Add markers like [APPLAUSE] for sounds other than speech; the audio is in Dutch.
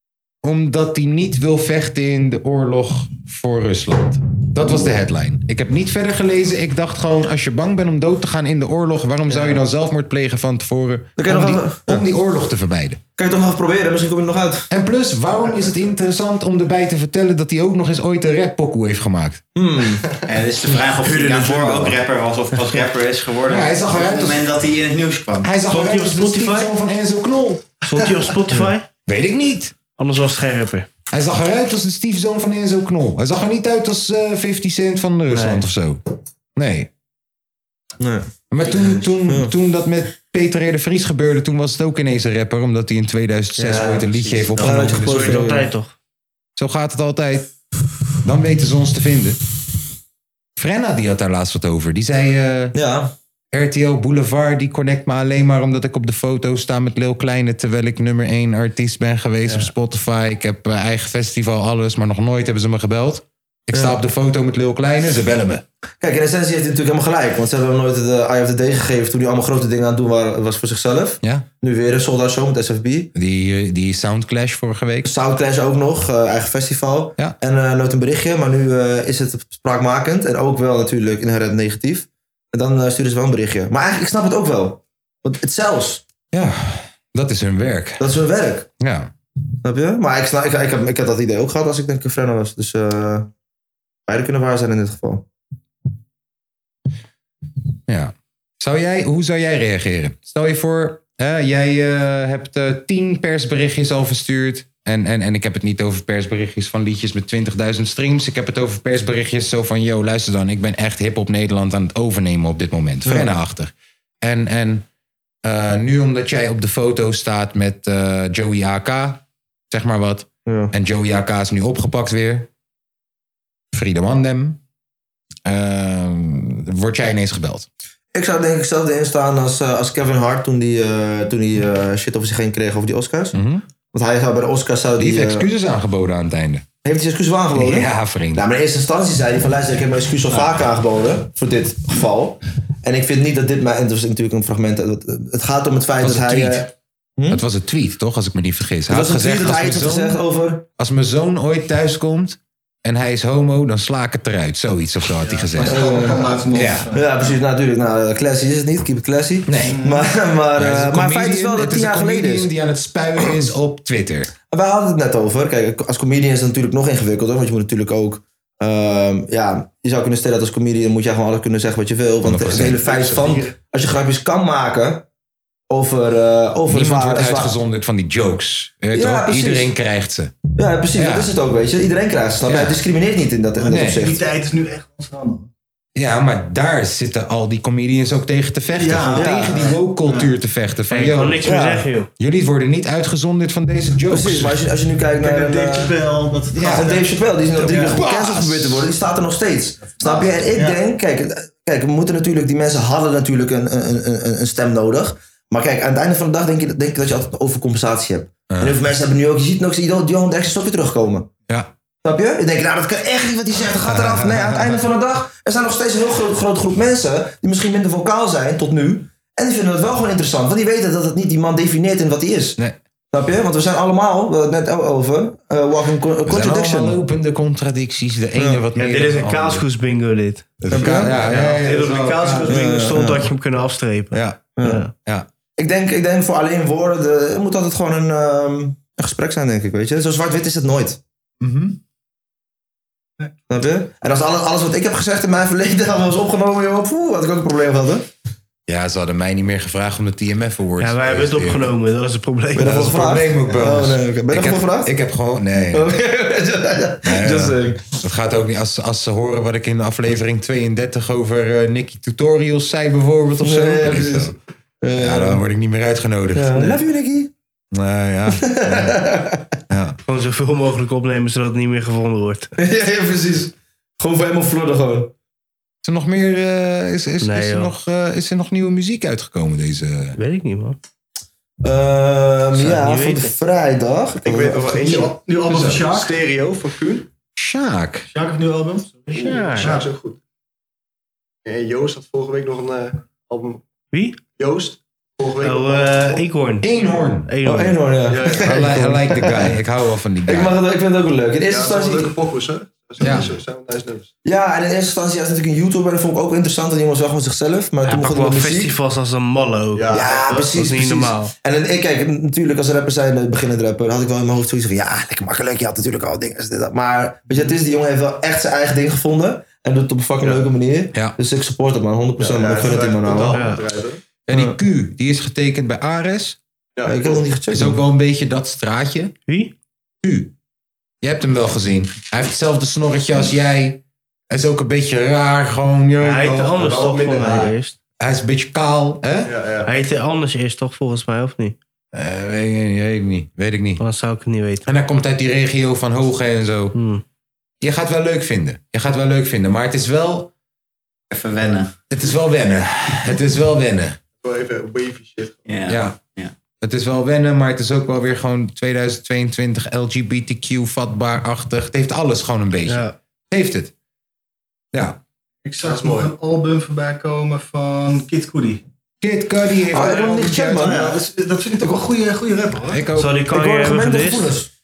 Omdat hij niet wil vechten in de oorlog voor Rusland. Dat was de headline. Ik heb niet verder gelezen. Ik dacht gewoon, als je bang bent om dood te gaan in de oorlog... waarom zou je dan zelfmoord plegen van tevoren kan je om, nog die, wel- om die oorlog te vermijden? Kan je toch nog even proberen, misschien kom je er nog uit. En plus, waarom is het interessant om erbij te vertellen... dat hij ook nog eens ooit een rappokoe heeft gemaakt? En het is de vraag of hij daarvoor ook rapper was of pas rapper is geworden. Ja, hij zag op eruit het als- moment dat hij in het nieuws kwam. Hij zag Stond hij eruit op als de Spotify? stiefzoon van Enzo Knol. Stond [LAUGHS] hij op Spotify? Weet ik niet. Anders was het geen rapper. Hij zag eruit als de stiefzoon van Enzo Knol. Hij zag er niet uit als eh 50 Cent van Rusland Nee. of zo. Nee. Maar toen, toen, toen dat met Peter R. de Vries gebeurde, toen was het ook ineens een rapper. Omdat hij in 2006 Ja, ooit een precies. liedje heeft Ja, opgenomen. dat is Dus gepost zo- altijd, toch? Zo gaat het altijd. Dan weten ze ons te vinden. Frenna die had daar laatst wat over. Die zei... eh, RTL Boulevard, die connect me alleen maar omdat ik op de foto sta met Lil Kleine... terwijl ik nummer 1 artiest ben geweest op Spotify. Ik heb eh, eigen festival, alles, maar nog nooit hebben ze me gebeld. Ik sta op de foto met Lil Kleine, ze bellen me. Kijk, in essentie heeft hij natuurlijk helemaal gelijk. Want ze hebben hem nooit de Eye of the Day gegeven toen hij allemaal grote dingen aan het doen waren- was voor zichzelf. Ja. Nu weer een sold-out show met SFB. Die, eh, die Soundclash vorige week. Soundclash ook nog, eh, eigen festival. En eh, nooit een berichtje, maar nu eh, is het spraakmakend. En ook wel natuurlijk inherent negatief. En dan eh, sturen ze wel een berichtje. Maar eigenlijk, ik snap het ook wel. Want het zelfs. Ja, dat is hun werk. Dat is hun werk. Ja. Snap je? Maar ik, snap, ik, ik, heb, ik heb dat idee ook gehad als ik denk ik een Frenna was. Dus eh, beide kunnen waar zijn in dit geval. Ja. Zou jij, hoe zou jij reageren? Stel je voor, hè, jij eh, hebt eh, tien persberichtjes al verstuurd. En, en, en ik heb het niet over persberichtjes van liedjes met 20.000 streams. Ik heb het over persberichtjes zo van... yo, luister dan, ik ben echt hip-hop Nederland aan het overnemen op dit moment. Ja. Verder achter. En, en eh, nu omdat jij op de foto staat met eh, Joey AK, zeg maar wat. En Joey AK is nu opgepakt weer. Frida Wandem. Ehm, word jij ineens gebeld? Ik zou denk ik zelf erin staan als, eh, als Kevin Hart toen die, eh, toen die eh, shit over zich heen kreeg over die Oscars. Want hij zou bij de Oscars zou Mhm. Die die... heeft eh, excuses aangeboden aan het einde. Heeft hij excuses aangeboden? Ja, vriend. Nou. Nou, maar in eerste instantie zei hij van luister, ik heb mijn excuus al vaker aangeboden voor dit geval. En ik vind niet dat dit mij... En dat is natuurlijk een fragment. Het, het gaat om het feit Het was dat een hij... eh, tweet. Het was een tweet, toch? Als ik me niet vergis. Het was een had tweet dat als hij iets mijn had zoon- gezegd over- Als mijn zoon ooit thuiskomt en hij is homo, dan sla ik het eruit. Zoiets of zo had hij gezegd. Oh, ja. eh, ja, precies. Nou, natuurlijk. Nou, eh, classy is het niet. Keep it classy. Nee. Maar, maar, eh, maar het feit is wel dat tien jaar geleden is. die aan het spuien is op Twitter. We hadden het net over. Kijk, als comedian is het natuurlijk nog ingewikkelder. Want je moet natuurlijk ook... ehm, ja, je zou kunnen stellen dat als comedian moet jij gewoon alles kunnen zeggen wat je wil. Want het 100%. hele feit van... Als je grapjes kan maken over... eh over Niemand zwaar- wordt zwaar- uitgezonderd van die jokes. Eh, Ja, toch? precies. Iedereen krijgt ze. Ja, precies. Dat is het ook, weet je. Iedereen krijgt het, snap je? Ja. Hij discrimineert niet in dat, in dat Nee. opzicht. Die tijd is nu echt... Ja, maar daar zitten al die comedians ook tegen te vechten. Ja. Gewoon Ja. tegen die woke cultuur te vechten. Van, Nee, ik yo, kan niks meer ja. zeggen, joh. Jullie worden niet uitgezonderd van deze jokes. Precies, maar als je, als je nu kijkt naar... een, eh, dat- ja, een Dave Chappelle, die is nog drie keer Ja. gecanceld gebeurd te worden. Die staat er nog steeds. Snap je? En ik Ja. denk, kijk, eh, kijk, we moeten natuurlijk... Die mensen hadden natuurlijk een, een, een- een, een stem nodig. Maar kijk, aan het einde van de dag denk, je, denk ik dat je altijd een overcompensatie hebt. En heel veel mensen hebben nu ook... Je ziet nog eens Johan Derksen stokje terugkomen. Ja. Snap je? Ik denk, nou, dat kan echt niet wat hij zegt. Dat gaat eraf. Nee, aan het einde van de dag... Er zijn nog steeds een heel grote, grote groep mensen... die misschien minder vocaal zijn, tot nu. En die vinden het wel gewoon interessant. Want die weten dat het niet die man defineert in wat hij is. Snap je? Want we zijn allemaal, we hadden het net over, eh walking co- Er zijn contradiction. allemaal lopende contradicties. De ene wat meer dit dan is de een andere. kaaskoes bingo dit. Dat is een ka- ja, ja, Dit ja, dat op is de wel- kaaskoes ja, ja, bingo stond ja. dat je hem kunnen afstrepen. Ja. Ja. Ik denk, ik denk voor alleen woorden, de- het moet altijd gewoon een, ehm, een gesprek zijn, denk ik, weet je. Zo zwart-wit is het nooit. Mhm. Snap je? En als alles, alles wat ik heb gezegd in mijn verleden [LAUGHS] allemaal was opgenomen, joh, poeh, had ik ook een probleem gehad, hè. Ja, ze hadden mij niet meer gevraagd om de TMF Award. Ja, wij hebben het opgenomen, dat is het probleem. Dat is het probleem ook bij ons. Oh, Ben je Ik ervoor heb- gevraagd? Ik heb gewoon... Nee. [LAUGHS] Nee, Just ja. Dat gaat ook niet. Als, als ze horen wat ik in aflevering 32 over eh, Nicky Tutorials zei bijvoorbeeld of zo. Nee, dan precies. is dat- ja, dan word ik niet meer uitgenodigd. Ja, Nee. Love you, Nicky. Nou [LAUGHS] ja. Gewoon zoveel mogelijk opnemen zodat het niet meer gevonden wordt. [LAUGHS] ja, ja, precies. Gewoon voor helemaal flodder gewoon. Is er nog meer... eh, is, is, Nee, is, er joh. nog, eh, is er nog nieuwe muziek uitgekomen deze... Weet ik niet, man. Ehm, Zou ik ja, niet voor de weten. vrijdag. Ik weet nog wel eentje. Ja. Nu album van Sjaak. Stereo van Kuhn. Sjaak. Sjaak heeft nu album. Ja, Sjaak is ook goed. En Joost had vorige week nog een eh, album. Wie? Joost. Vorige week. Oh, eh Eekhoorn. Eenhoorn. Eenhoorn. Oh, Eenhoorn, ja. [LAUGHS] I like, I like the guy. Ik hou wel van die guy. Ik, mag het, ik vind het ook wel leuk. In eerste ja, het instantie... zijn wel leuke pokkels, hè? Dat zijn Ja. wel- zijn wel nice nummers. Ja, en in eerste instantie was natuurlijk een YouTuber. Dat vond ik ook interessant. En die was wel gewoon zichzelf. Maar Hij toen pakt begon wel de muziek. festivals als een mallo. Ja, precies. Dat is niet precies. normaal. En dan- ik kijk, natuurlijk als rapper zijn, eh, beginnend rapper, had ik wel in mijn hoofd zoiets van, ja, lekker makkelijk. Je had natuurlijk al dingen. dit, dat. Maar weet je, het is, die jongen heeft wel echt zijn eigen ding gevonden. En doet het op een fucking leuke manier. Dus ik support het man, 100%. maar ik gun het iemand nou. wel. En die Q, die is getekend bij Ares. Ja, ik heb nog niet gecheckt. Is ook wel een beetje dat straatje. Wie? Q. Je hebt hem wel gezien. Hij heeft hetzelfde snorretje als jij. Hij is ook een beetje raar, gewoon. Ja, Hij heet anders toch wel voor mij eerst. Hij is een beetje kaal, hè? Eh, Hij heette anders eerst toch, volgens mij, of niet? weet, ik, niet. Weet ik niet. Dat zou ik niet weten. Hmm. En hij komt uit die regio van Hoge en zo. Je gaat het wel leuk vinden. Je gaat het wel leuk vinden. Maar het is wel... Even wennen. Het is wel wennen. Het is wel wennen. Gewoon even wavy shit. Ja. Het is wel wennen, maar het is ook wel weer gewoon 2022 LGBTQ vatbaar-achtig. Het heeft alles gewoon een beetje. Het heeft het. Ja. Ik zag nog een album voorbij komen van Kid Cudi. Kid Cudi eh, heeft oh, een ik heb hem niet album gecheckt, man. uit, Ja, ja. dat is- Dat vind ik toch wel een goede, goede rapper, hoor. Ik ook.